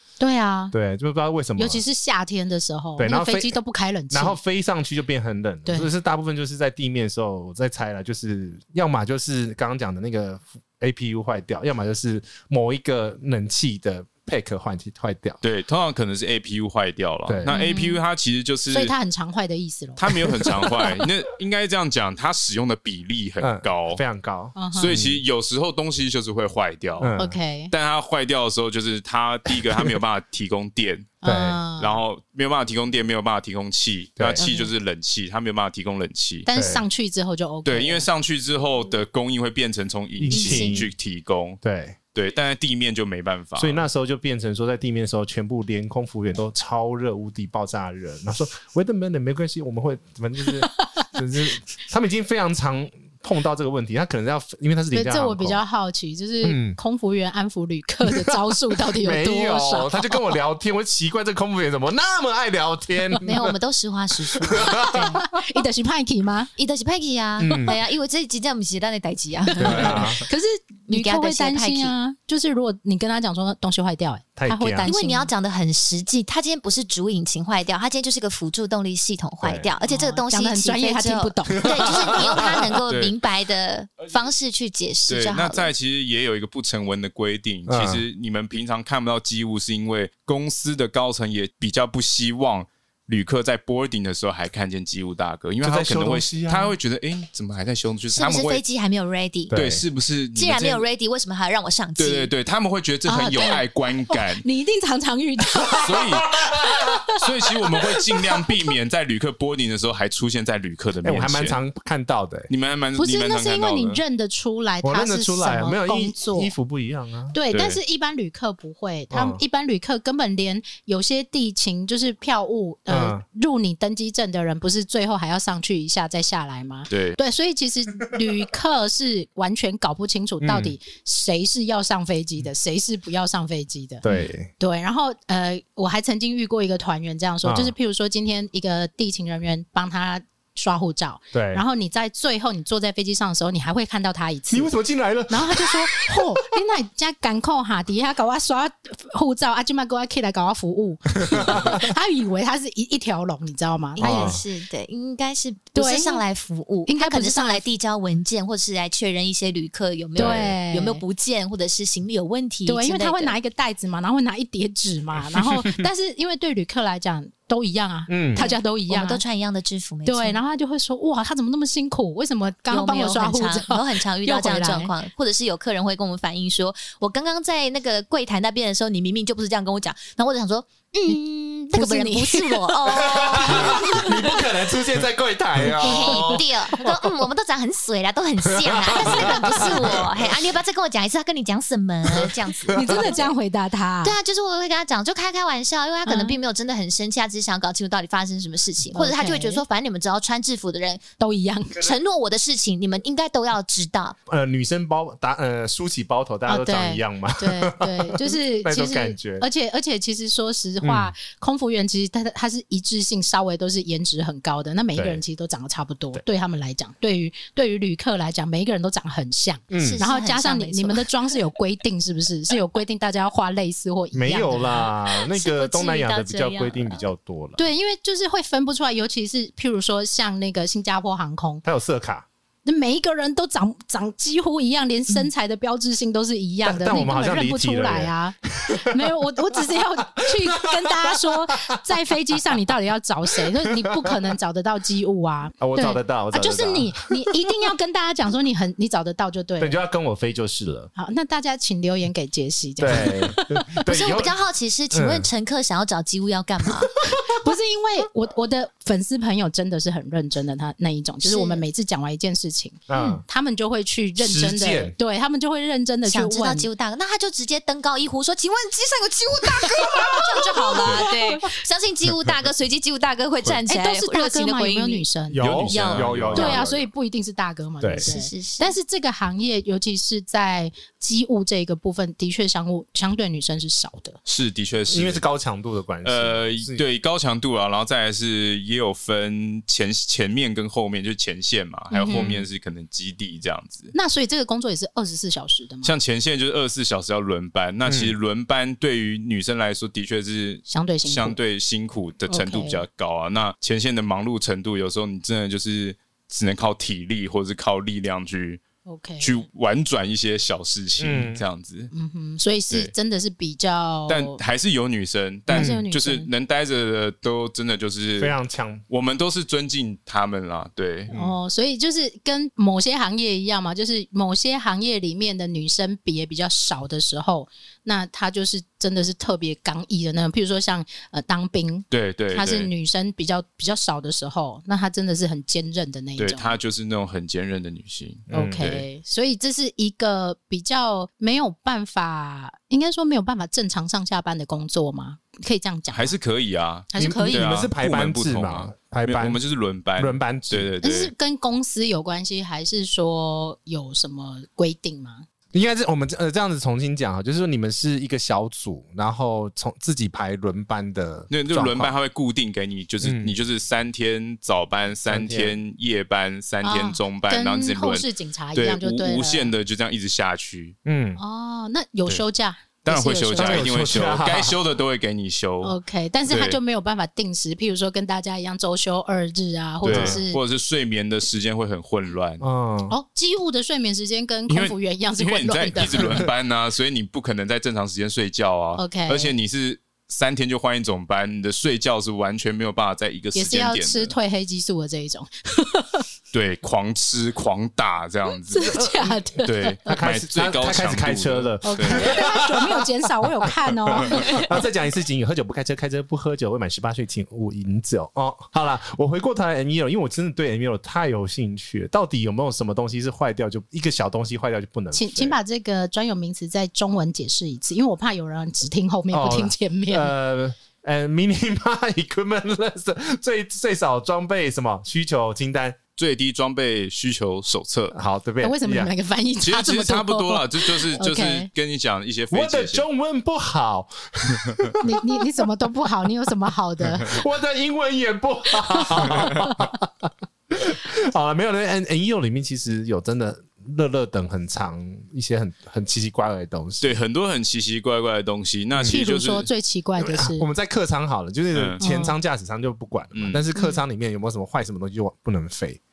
对啊，对，就不知道为什么，尤其是夏天的时候，对那然后飞个飞机都不开冷气，然后飞上去就变很冷了，对所以是大部分就是在地面的时候，我在猜了，就是要么就是刚刚讲的那个 APU 坏掉，要么就是某一个冷气的 pack 换气坏掉，对，通常可能是 APU 坏掉对了。那 APU 它其实就是，嗯所以它很常坏的意思咯。它没有很常坏，那应该这样讲，它使用的比例很高，非常高，嗯哼所以其实有时候东西就是会坏掉。嗯 OK，但它坏掉的时候，就是它第一个它没有办法提供电，对 嗯然后没有办法提供电，没有办法提供气，对那气就是冷气，它没有办法提供冷气。但是上去之后就 OK，对，因为上去之后的供应会变成从引引擎擎去提供，对，对，但在地面就没办法。所以那时候就变成说，在地面的时候，全部连空服务员都超热，无敌爆炸热。然后说 Wait a minute，没关系，我们会反正就是就是他们已经非常常碰到这个问题，他可能要因为他是廉对，价这航我空比较好奇，就是嗯空服员安抚旅客的招数到 底没多有，少？他就跟我聊天，我就奇怪这空服员怎么那么爱聊 天。没有，我们都实话实说。你的是派 y 吗？伊都是派去啊，嗯对啊，因为这一集这样不是咱的代 志啊。对啊，可是旅客会担心啊，就是如果你跟他讲说东西坏掉、欸，太他会惊担心，因为你要讲的很实际，它今天不是主引擎坏掉，它今天就是一个辅助动力系统坏掉，而且这个东西哦讲的很起飞专业，他之听后不。懂。对，就是你用它能够对明白的方式去解释对就，好那了。在其实也有一个不成文的规定，嗯其实你们平常看不到机务，是因为公司的高层也比较不希望旅客在 boarding 的时候还看见机务大哥，因为就他在可能修会东西啊他会觉得，哎，怎么还在修？就是是他不们是会飞机还没有 ready？对对，是不是？既然没有，ready，为什么还要让我上机？啊对对对，他们会觉得这很有碍观 感。你一定常常遇到，所以，所以其实我们会尽量避免在旅客 boarding 的时候还出现在旅客的哎，面我前。还蛮，常看到的欸，你们还蛮 不你是？蛮那常是看因到为的你认得出来我他认得是什出来，啊没有么衣工作衣。服不一样啊。对，对但是一般旅客不会，他们嗯一般旅客根本连有些地勤就是票务，呃嗯，入你登机证的人，不是最后还要上去一下再下来吗？对对，所以其实旅客是完全搞不清楚到底嗯谁是要上飞机的，谁是不要上飞机的。对，对，然后呃，我还曾经遇过一个团员这样说，嗯就是譬如说今天一个地勤人员帮他刷护照，对，然后你在最后你坐在飞机上的时候，你还会看到他一次你。为什么进来了？然后他 就说：“嚯、你哪家敢扣哈迪下搞我刷护照，阿舅妈给我 K 来搞我服 务。”他以为他是一一条龙，你知道吗？应他该哦也是对，应该是不对是上来服务，应该他可不是能上上来递交文件，或是来确认一些旅客有没有对有没有不见，或者是行李有问题之类的。对，因为他会拿一个袋子嘛，然后会拿一叠纸 嘛，然后但是因为对旅客来讲都一样啊，嗯大家都一我样们啊、都穿一样的制服，没错。对，然后他就会说哇，他怎么那么辛苦？为什么刚刚有帮没我有刷很护常有照？很常遇到又这样的回来状况，或者是有客人会跟我们反映说，我刚刚在那个柜台那边的时候，你明明就不是这样跟我讲，然后我就想说，嗯，那不个是本人你不是我哦，你不可能出现在柜台嘿 哦。对哦，他说嗯，我们都长得很水啦，都很像啊，但是那个人不是我，嘿啊，你要不要再跟我讲一次？他跟你讲什么？这样子， 你真的这样回答 他、对啊，就是我会跟他讲，就开开玩笑，因为他可能嗯并没有真的很生气，他只是想搞清楚到底发生什么事情，或者他就会觉得说，反正你们只要穿制服的人都一样。承诺我的事情，你们应该都要知道。呃，女生包打呃梳起包头，大家哦都长对一样嘛。 对对，就是 那其种感觉嗯实，而且而且，其实说实话，空服员其实他他是一致性，稍微都是颜值很高的。那每一个人对其实都长得差不多，对对他们来讲，对于对于旅客来讲，每一个人都长得很像。嗯是然后加上是很像没你错你们的妆是有规定，是不是？是有规定大家要画类似或一样的没有。啦，那是个不至东南于亚到的比这较样规定比啦较多了。对，因为就是会分不出来，尤其是譬如说像那个新加坡航空，它有色卡，那每一个人都长长几乎一样，连嗯身材的标志性都是一样的，但但我你根们好本像认不离题出了来耶啊。 没有，我我只是要去跟大家说，在飞机上你到底要找谁？就是你不可能找得到机务啊。啊我对找得到我找啊，得就是到你，你一定要跟大家讲说你很你找得到就对对，了你。就要跟我飞就是 了。好，那大家请留言给杰西。这对 不对对，嗯样，是以我后比较好奇是，请问乘客想要找机务要干 嘛？不是因为我我的粉丝朋友真的是很认真的，他那一种，就是是我们每次讲完一件事情，嗯，他们就会去认真实的践，对他们就会认真的去想知道问。机务大哥，那他就直接登高一呼说：“请问机上有机务大哥吗？” 这样就好了。对，相信机务大哥，随机机务大哥会站起哎，来，都是大热情哥的吗？回应有没有女你。生？有女生有有对有啊，有所以不一定是大哥嘛，对对不对？是是是，但是这个行业，尤其是在机务这一个部分，的确相互相对女生是少的。是的确是因为是高强度的关系，呃是，对，高强度啊，然后再来是也有分前前面跟后面，就是前线嘛，嗯还有后面是可能基地这样子。那所以这个工作也是二十四小时的嘛，像前线就是二十四小时要轮班，那嗯其实轮班对于女生来说的确是相对辛苦相对辛苦的程度比较高啊。那前线的忙碌程度，有时候你真的就是只能靠体力或者是靠力量去 OK，去婉转一些小事情嗯这样子。嗯哼，所以是对真的是比较，但还是有女生，但是有女就是生能待着的都真的就是非常强，我们都是尊敬他们啦，对，哦，所以就是跟某些行业一样嘛，就是某些行业里面的女生比也比较少的时候，那她就是真的是特别刚毅的那种，譬如说像呃当兵，对对，她是对，女生比较比较少的时候，那她真的是很坚韧的那一对种。她就是那种很坚韧的女性，嗯 OK，、所以这是一个比较没有办法，应该说没有办法正常上下班的工作吗？可以这样讲吗，还是可以啊，还是可以你对啊们是排班部制门不同嘛啊？排没有班，我们就是轮班，轮班制，对对但是对，跟公司有关系，还是说有什么规定吗？应该是我们呃这样子重新讲啊，就是说你们是一个小组，然后从自己排轮班的，那就轮班，，它会固定给你，就是嗯你就是三天早班，三天夜班，三啊天中班，然后你自己跟后轮，世警察一对样就对无了。无限的就这样一直下去，嗯，哦，那有对休假，当然也会是有哦休当假，然有一定会休休假， 该休的都会给你休， OK，但是他对就没有办法定时，譬如说跟大家一样周休二日啊，或对者是，或者是睡眠的时间会很混乱，嗯，哦，机务的睡眠时间跟因空为服员一啊样是因为混你在乱的一。直轮班呐、所以你不可能在正常时间睡觉啊。 OK 而且你是三天就换一种班，你的睡觉是完全没有办法在一个时也是间要点吃的，褪黑激素的这一 种，对，狂吃狂打这样子，假的。对，他开买始最高他他开强始度开车了， OK，他啊酒没有减少，我有看哦。 然后再讲一次警语：喝酒不开车，开车不喝酒。未满十八岁，请勿饮酒。哦，好了，我回过头来 M E O，因为我真的对 M E O 太有兴趣了。到底有没有什么东西是坏掉就一个小东西坏掉就不能飞？ 请请把这个专有名词在中文解释一次，因为我怕有人只听后面不听前面。呃呃，minima equipment list 最最少装备什么需求清单？最低装备需求手册。好，对不对？哎为什么你们两个翻译其差实这其么实差不多多？了，这就是 OK 就是跟你讲一些飞我机的中文不好， 你你你怎么都不好？你有什么好 的？我的英文也不好。 好了，没有了。N N E O 里面其实有真的乐乐等很长一些很很奇奇怪怪的东西。对很多很奇奇怪怪的东西，那其譬实如就是说最奇怪的是我，们在客舱好了，就是嗯前舱、驾驶舱就不管了嘛。嗯但是客舱里面有没有什么坏什么东西就不能飞？